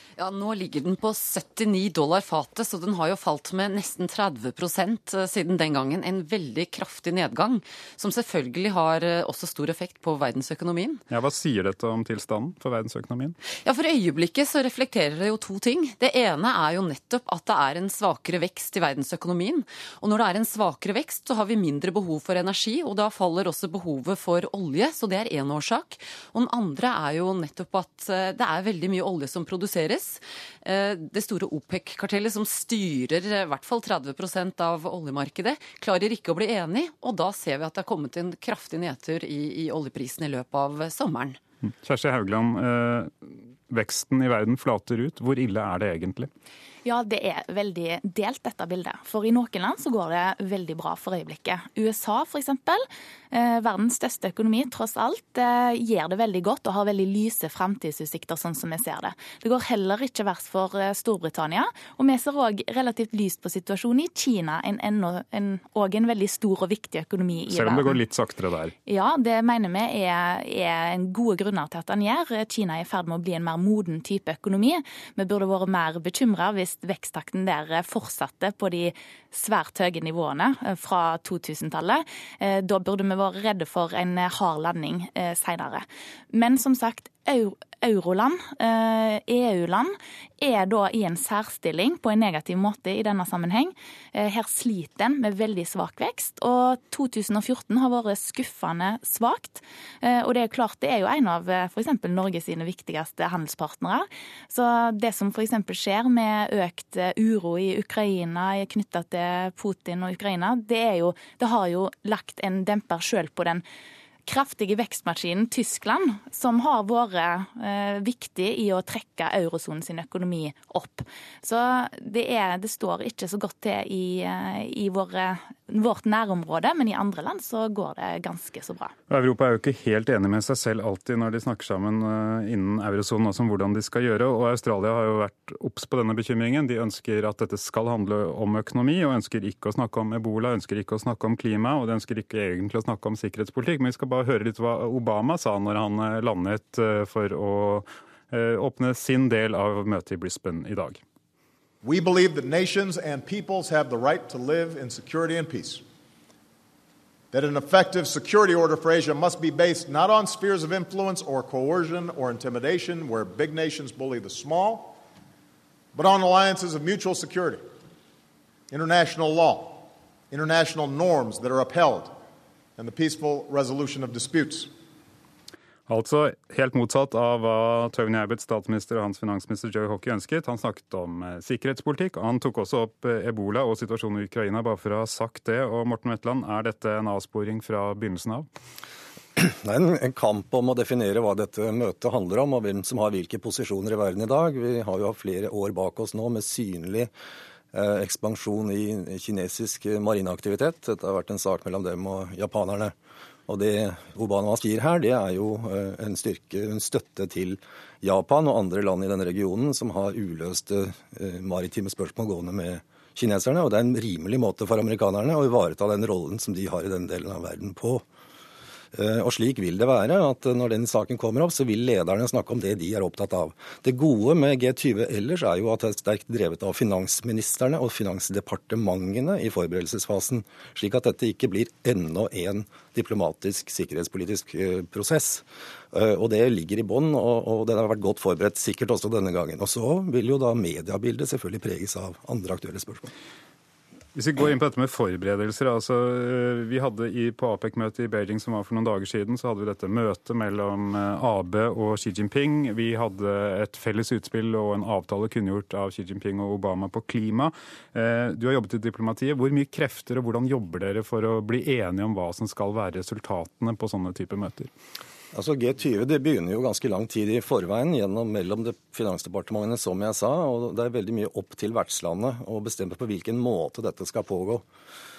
Ja, Nå ligger den på 79 dollar fatet, så den har jo falt med nesten 30 eh, siden den gangen. En veldig kraftig nedgang, som selvfølgelig har eh, også stor effekt på verdensøkonomien. Ja, Hva sier dette om tilstanden for verdensøkonomien? Ja, For øyeblikket så reflekterer det jo to ting. Det ene er jo nettopp at det er en svakere vekst i verdensøkonomien. Og når det er en svakere vekst, så har vi mindre behov for energi, og da faller også behovet for olje, så det er én årsak. Og den andre er jo nettopp at eh, det er veldig mye olje som produseres. Eh, det store OPEC-kartellet som styrer eh, i hvert fall 30% av oljemarkedet, klarer ikke å bli enig, og da ser vi at det har kommet en kraftig nedtur i, i oljeprisen i løpet av sommeren. Hm. Kjersti Haugland, eh, veksten i verden flater ut. Hvor ille er det egentlig? Ja, det er veldig delt, dette bildet. For i noen land så går det veldig bra for øyeblikket. USA f.eks., eh, verdens største økonomi, tross alt, eh, gjør det veldig godt og har veldig lyse framtidsutsikter, sånn som vi ser det. Det går heller ikke verst for eh, Storbritannia. Og vi ser òg relativt lyst på situasjonen i Kina, en, en, en, og en veldig stor og viktig økonomi i verden. Selv om det går litt saktere der? Ja, det mener vi er, er en gode grunner til at den gjør. Kina er i ferd med å bli en mer moden type økonomi. Vi burde vært mer bekymra hvis veksttakten der fortsatte på de svært høye nivåene eh, fra 2000-tallet. Eh, da burde vi vært redde for en hard landing eh, senere. Men som sagt, euroland, EU-land, eh, e er da i en særstilling på en negativ måte i denne sammenheng. Eh, her sliter en med veldig svak vekst, og 2014 har vært skuffende svakt. Eh, og det er klart det er jo en av f.eks. Norge sine viktigste handelspartnere. Så det som f.eks. skjer med økt uro i Ukraina knytta til Putin og Ukraina, det, jo, det har jo lagt en demper sjøl på den kraftige vekstmaskinen Tyskland, som har vært eh, viktig i å trekke eurosonen sin økonomi opp. Så det, er, det, står ikke så godt til i, eh, i våre, vårt nærområde, men i andre land så går det ganske så bra. Europa er jo ikke helt enig med seg selv alltid når de snakker sammen eh, innen eurosonen om hvordan de skal gjøre, og Australia har jo vært obs på denne bekymringen. De ønsker at dette skal handle om økonomi, og ønsker ikke å snakke om ebola, ønsker ikke å snakke om klima, og de ønsker ikke egentlig å snakke om sikkerhetspolitikk. men vi skal bare høre litt hva Obama sa når han eh, landet eh, for å åpne sin del av møtet i Brisbane i dag. We believe that nations and peoples have the right to live in security and peace. That an effective security order for Asia must be based not on spheres of influence or coercion or intimidation where big nations bully the small, but on alliances of mutual security, international law, international norms that are upheld and the peaceful resolution of disputes. Altså helt motsatt av hva Tony Abbott, statsminister og hans finansminister Joe Hockey ønsket. Han snakket om sikkerhetspolitikk, og Han tok også opp eh, ebola og situasjonen i Ukraina, bare for å ha sagt det. Og Morten Wetland, er dette en avsporing fra begynnelsen av? Det er en kamp om å definere hva dette møtet handler om, og hvem som har hvilke posisjoner i verden i dag. Vi har jo hatt flere år bak oss nå med synlig Eh, ekspansjon i kinesisk marineaktivitet. Dette har vært en sak mellom dem og japanerne. Og det Obama sier her, det er jo eh, en styrke, en støtte til Japan og andre land i denne regionen som har uløste eh, maritime spørsmål gående med kineserne. Og det er en rimelig måte for amerikanerne å ivareta den rollen som de har i denne delen av verden på. Eh, og slik vil det være at når den saken kommer opp, så vil lederne snakke om det de er opptatt av. Det gode med G20 ellers er jo at det er sterkt drevet av finansministrene og finansdepartementene i forberedelsesfasen, slik at dette ikke blir enda en diplomatisk, sikkerhetspolitisk eh, prosess. Eh, og det ligger i bånn, og, den har vært godt forberedt, sikkert også denne gangen. Og så vil jo da mediebildet selvfølgelig preges av andre aktuelle spørsmål. Hvis vi går inn på dette med forberedelser. altså eh, Vi hadde i, På APEC-møtet i Beijing som var for noen dager siden, så hadde vi dette møtet mellom eh, AB og Xi Jinping. Vi hadde et felles utspill og en avtale kunngjort av Xi Jinping og Obama på klima. Eh, du har jobbet i diplomatiet. Hvor mye krefter og hvordan jobber dere for å bli enige om hva som skal være resultatene på sånne typer møter? Altså G20 det begynner jo ganske lang tid i forveien gjennom mellom det finansdepartementene, som jeg sa. og Det er veldig mye opp til vertslandet å bestemme på hvilken måte dette skal pågå.